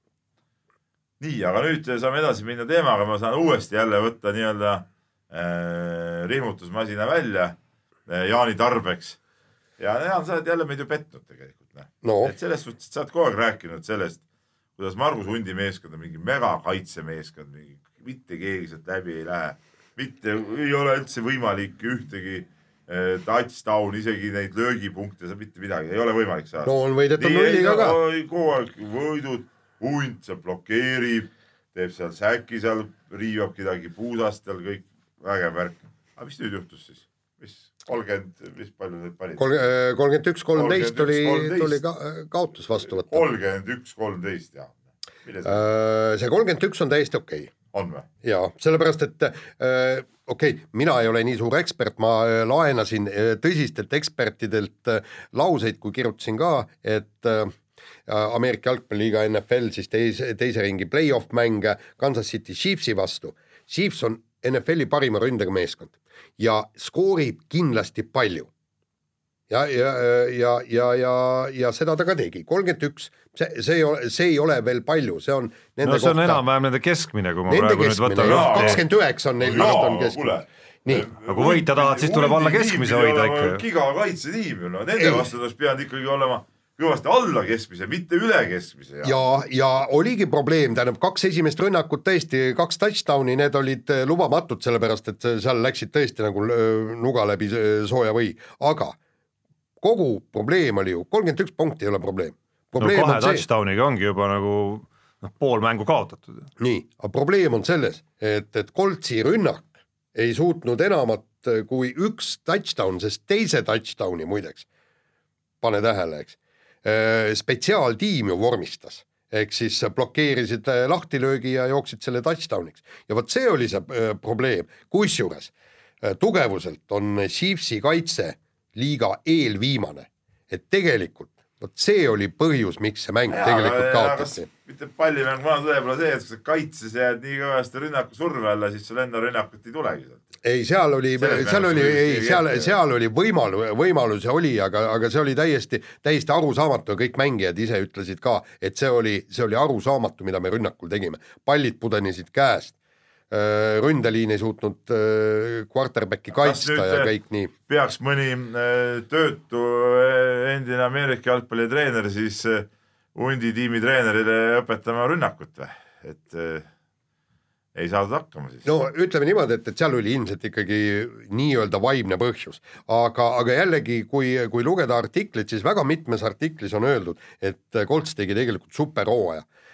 nii, aga nüüd saame edasi minna teemaga, ma saan uuesti jälle võtta nii-öelda äh, rihmutusmasina välja Jaani tarbeks. ja Jaan, sa oled jälle meid ju petnud tegelikult, noh no et selles suhtes, et sa oled kogu aeg rääkinud sellest, kuidas Margus Hundi meeskond on mingi megakaitsemeeskond, mingi mitte keegi sealt läbi ei lähe. mitte, ei ole üldse võimalik ühtegi eh, touchdown, isegi neid löögipunkte, mitte midagi, ei ole võimalik saada. no on võidetud nulliga ka. kogu aeg võidud, hunt seal blokeerib, teeb seal säki seal, riivab kedagi puusast seal kõik, vägev värk. aga mis nüüd juhtus siis? mis kolmkümmend, mis palju need panid? kolmkümmend üks, kolmteist tuli, 31, tuli ka, kaotus vastu võtta. kolmkümmend üks, kolmteist ja. milles see Äh, see kolmkümmend üks on täiesti okei okay. on või? ja sellepärast, et äh, okei okay,, mina ei ole nii suur ekspert, ma äh, laenasin äh, tõsistelt ekspertidelt äh, lauseid, kui kirjutasin ka, et äh, Ameerika jalgpalliliiga NFL siis teise, teise ringi play-off mänge Kansas City Chiefsi vastu. Chiefs on NFL-i parima ründega meeskond ja skoorib kindlasti palju. ja, ja, ja, ja, ja, ja seda ta ka tegi, kolmkümmend üks, see, see ei ole, see ei ole veel palju, see on nende no see on enam-vähem nende keskmine, kui ma Nende praegu nüüd keskmine, võtan jah, lahti. kakskümmend üheksa on neil vist on keskmine. nii, Aga kui võita tahad, siis tuleb alla keskmise hoida ikka ju. gigakaitsetiim ju, no nende vastu oleks pidanud ikkagi olema kõvasti alla keskmise, mitte üle keskmise. ja, ja oligi probleem, tähendab kaks esimest rünnakut tõesti, kaks touchdown'i, need olid eh, lubamatud, sellepärast et seal läksid tõesti nagu öö, nuga läbi sooja või, aga kogu probleem oli ju, kolmkümmend üks punkti ei ole probleem. no probleem kahe on see, touchdown'iga ongi juba nagu noh, pool mängu kaotatud. nii, aga probleem on selles, et, et Koltsi rünnak ei suutnud enamat kui üks touchdown, sest teise touchdown'i muideks, pane tähele, eks, spetsiaaltiim ju vormistas. Ehk siis blokeerisid eh, lahtilöögi ja jooksid selle touchdown'iks. Ja vot see oli see probleem, kusjuures tugevuselt on Chiefsi kaitse liiga eelviimane, et tegelikult vot see oli põhjus, miks see mäng tegelikult kaotati. mitte pallimäng, vana tõde pole see, et kui sa kaitses jääd nii kõvasti rünnaku surve alla, siis sul enda rünnakut ei tulegi sealt. ei, seal oli, seal oli, ei seal seal oli võimalu-, võimalusi oli, aga, aga see oli täiesti, täiesti arusaamatu ja kõik mängijad ise ütlesid ka, et see oli, see oli arusaamatu, mida me rünnakul tegime. pallid pudenesid käest, ründeliin ei suutnud öö, quarterback'i kaitsta nüüd, ja äh, kõik nii. peaks mõni äh, töötu äh, endine Ameerika jalgpallitreener siis äh, hundi tiimi treenerile õpetama rünnakut või, et äh, ei saadud hakkama siis no ütleme niimoodi, et, et seal oli ilmselt ikkagi nii-öelda vaimne põhjus, aga, aga jällegi, kui, kui lugeda artiklit, siis väga mitmes artiklis on öeldud, et Colts tegi tegelikult superhooaja.